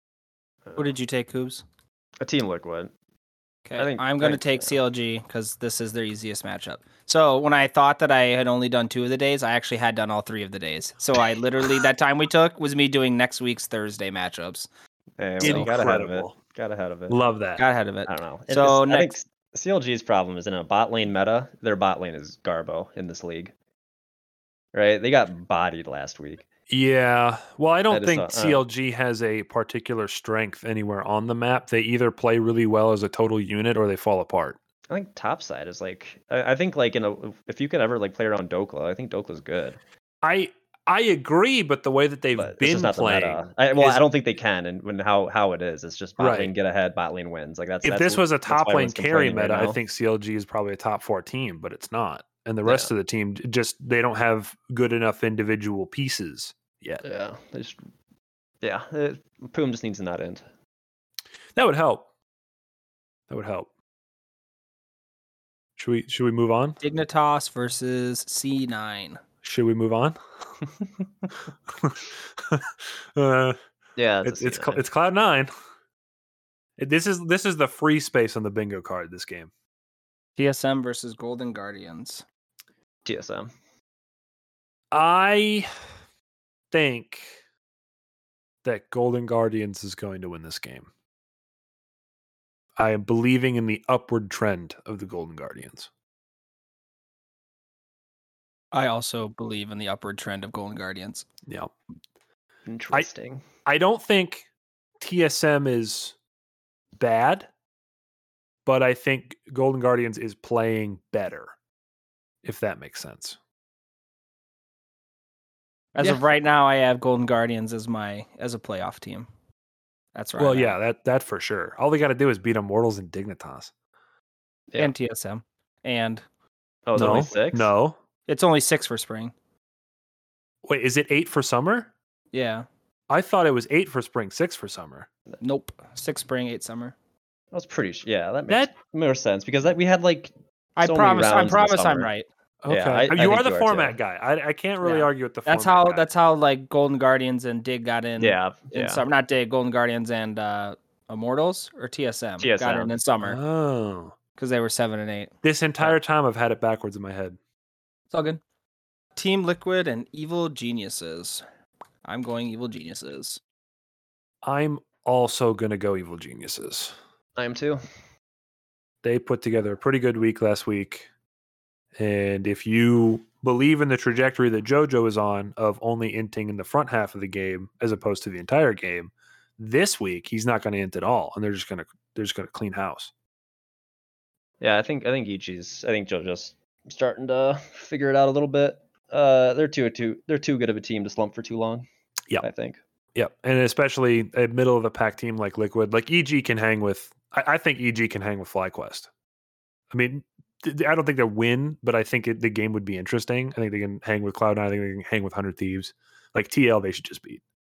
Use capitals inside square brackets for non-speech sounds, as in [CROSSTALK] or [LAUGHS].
What did you take, Coobs? A team liquid. Okay, I think- I'm going to I- take CLG because this is their easiest matchup. So when I thought that I had only done two of the days, I actually had done all three of the days. So I literally that time we took was me doing next week's Thursday matchups. Hey, well, Incredible. got ahead of it. Got ahead of it. Love that. Got ahead of it. I don't know. So It's- I think next- CLG's problem is in a bot lane meta. Their bot lane is Garbo in this league. Right? They got bodied last week. Yeah. Well, I That don't is think not- uh. CLG has a particular strength anywhere on the map. They either play really well as a total unit or they fall apart. I think topside is like I, I think like in a if you could ever like play around Dokla, I think Dokla's good. I I agree, but the way that they've But it's been just not playing. the meta. I, well, is- I don't think they can and when how how it is. It's just bot Right. lane get ahead, bot lane wins. Like that's if that's this what- was a that's why top lane everyone's carry complaining right meta, I now. think CLG is probably a top four team, but it's not. And the rest of the team j- just they don't have good enough individual pieces yet. Yeah. They just, yeah. It, Poom just needs to not end. That would help. That would help. Should we should we move on? Dignitas versus C9. Should we move on? [LAUGHS] uh, Yeah. it's it's, cl- it's cloud nine. It- This is this is the free space on the bingo card. This game. TSM versus Golden Guardians. TSM. I think that Golden Guardians is going to win this game. I am believing in the upward trend of the Golden Guardians. I also believe in the upward trend of Golden Guardians. Yeah. Interesting. I don't think TSM is bad, but I think Golden Guardians is playing better, if that makes sense. As Yeah. of right now, I have Golden Guardians as my as a playoff team. That's right. Well, yeah, that that for sure. All they got to do is beat Immortals and Dignitas. Yeah. and TSM, and oh, it's no, only six. no. it's only six for spring. Wait, is it eight for summer? Yeah. I thought it was eight for spring, six for summer. Nope. Six spring, eight summer. That was pretty. Sh- yeah, that makes more sense because that we had like. I so many promise. I rounds in the promise. I'm summer. right. Okay, Uh, I- I you think are the you are, too. format guy. I, I can't really Yeah. argue with the. That's how. format guy. That's how. Like Golden Guardians and Dig got in. Yeah, In yeah. summer, not Dig. Golden Guardians and uh Immortals or TSM, got in TSM. in summer Oh, because they were seven and eight. this entire time I've had it backwards in my head. It's all good. Team Liquid and Evil Geniuses. I'm going Evil Geniuses. I'm also gonna go evil geniuses. I am too. They put together a pretty good week last week, and if you believe in the trajectory that JoJo is on of only inting in the front half of the game as opposed to the entire game, this week he's not going to int at all, and they're just gonna they're just gonna clean house. Yeah, I think I think Ichi's. I think JoJo's starting to figure it out a little bit. Uh, they're too too they're too good of a team to slump for too long. Yeah. I think. Yep. And especially a middle of the pack team like Liquid, like EG can hang with, I, I think EG can hang with FlyQuest. I mean, th- th- I don't think they'll win, but I think it, the game would be interesting. I think they can hang with Cloud9. I think they can hang with 100 Thieves. Like TL, they should just beat.